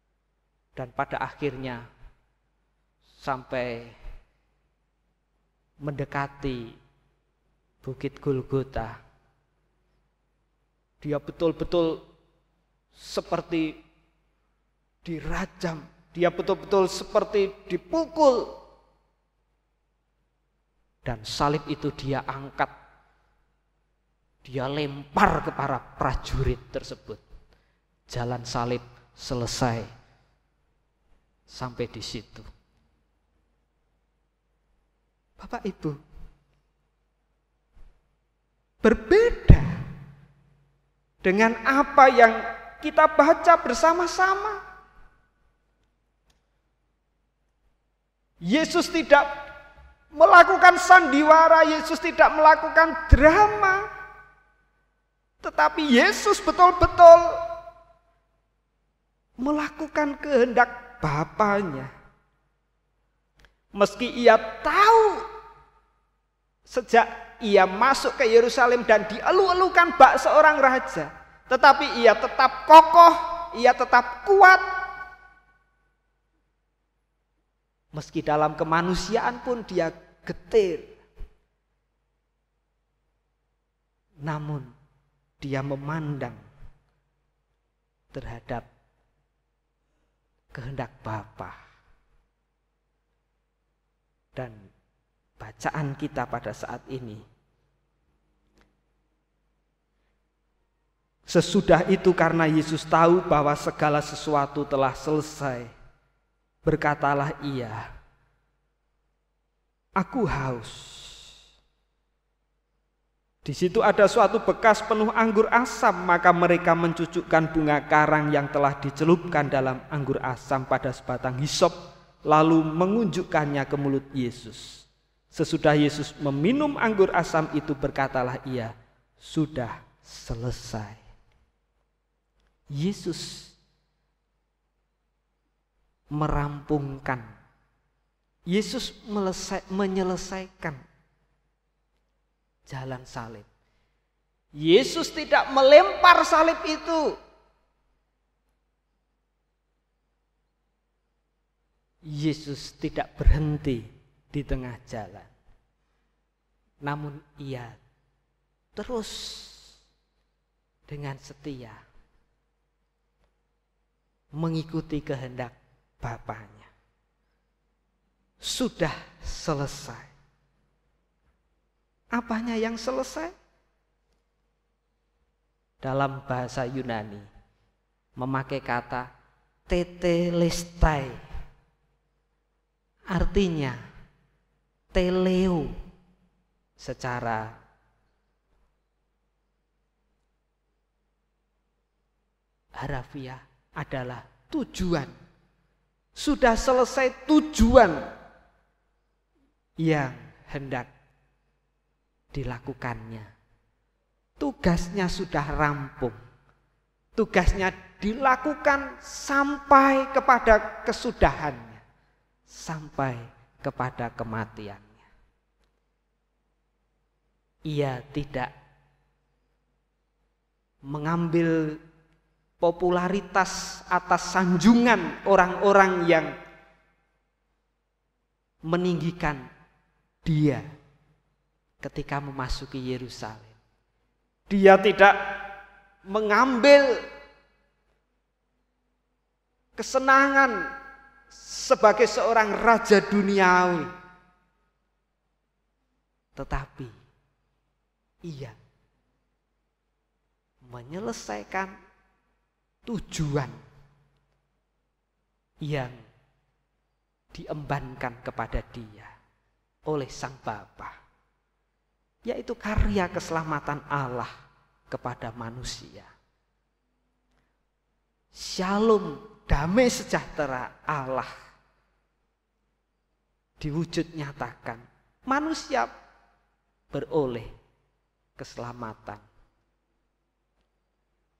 Dan pada akhirnya sampai mendekati Bukit Golgota dia betul-betul seperti dirajam, dia betul-betul seperti dipukul. Dan salib itu dia angkat, dia lempar ke para prajurit tersebut. Jalan salib selesai sampai di situ. Bapak Ibu, berbeda dengan apa yang kita baca bersama-sama. Yesus tidak melakukan sandiwara, Yesus tidak melakukan drama. Tetapi Yesus betul-betul melakukan kehendak Bapaknya. Meski ia tahu sejak ia masuk ke Yerusalem dan dielu-elukan bak seorang raja. Tetapi ia tetap kokoh, ia tetap kuat. Meski dalam kemanusiaan pun dia getir. namun dia memandang terhadap kehendak Bapa. Dan bacaan kita pada saat ini Sesudah itu karena Yesus tahu bahwa segala sesuatu telah selesai, berkatalah ia, Aku haus. Di situ ada suatu bekas penuh anggur asam, maka mereka mencucukkan bunga karang yang telah dicelupkan dalam anggur asam pada sebatang hisop, lalu mengunjukkannya ke mulut Yesus. Sesudah Yesus meminum anggur asam itu berkatalah ia, sudah selesai. Yesus merampungkan. Yesus menyelesaikan jalan salib. Yesus tidak melempar salib itu. Yesus tidak berhenti di tengah jalan. Namun ia terus dengan setia mengikuti kehendak Bapaknya. Sudah selesai. Apanya yang selesai? Dalam bahasa Yunani memakai kata tetelestai. Artinya teleo secara harafiah adalah tujuan. Sudah selesai tujuan yang hendak dilakukannya. Tugasnya sudah rampung. Tugasnya dilakukan sampai kepada kesudahannya. Sampai kepada kematiannya. Ia tidak mengambil popularitas atas sanjungan orang-orang yang meninggikan dia ketika memasuki Yerusalem. Dia tidak mengambil kesenangan sebagai seorang raja duniawi. Tetapi ia menyelesaikan tujuan yang diembankan kepada dia oleh Sang Bapa yaitu karya keselamatan Allah kepada manusia. Shalom, damai sejahtera Allah diwujud nyatakan. Manusia beroleh keselamatan.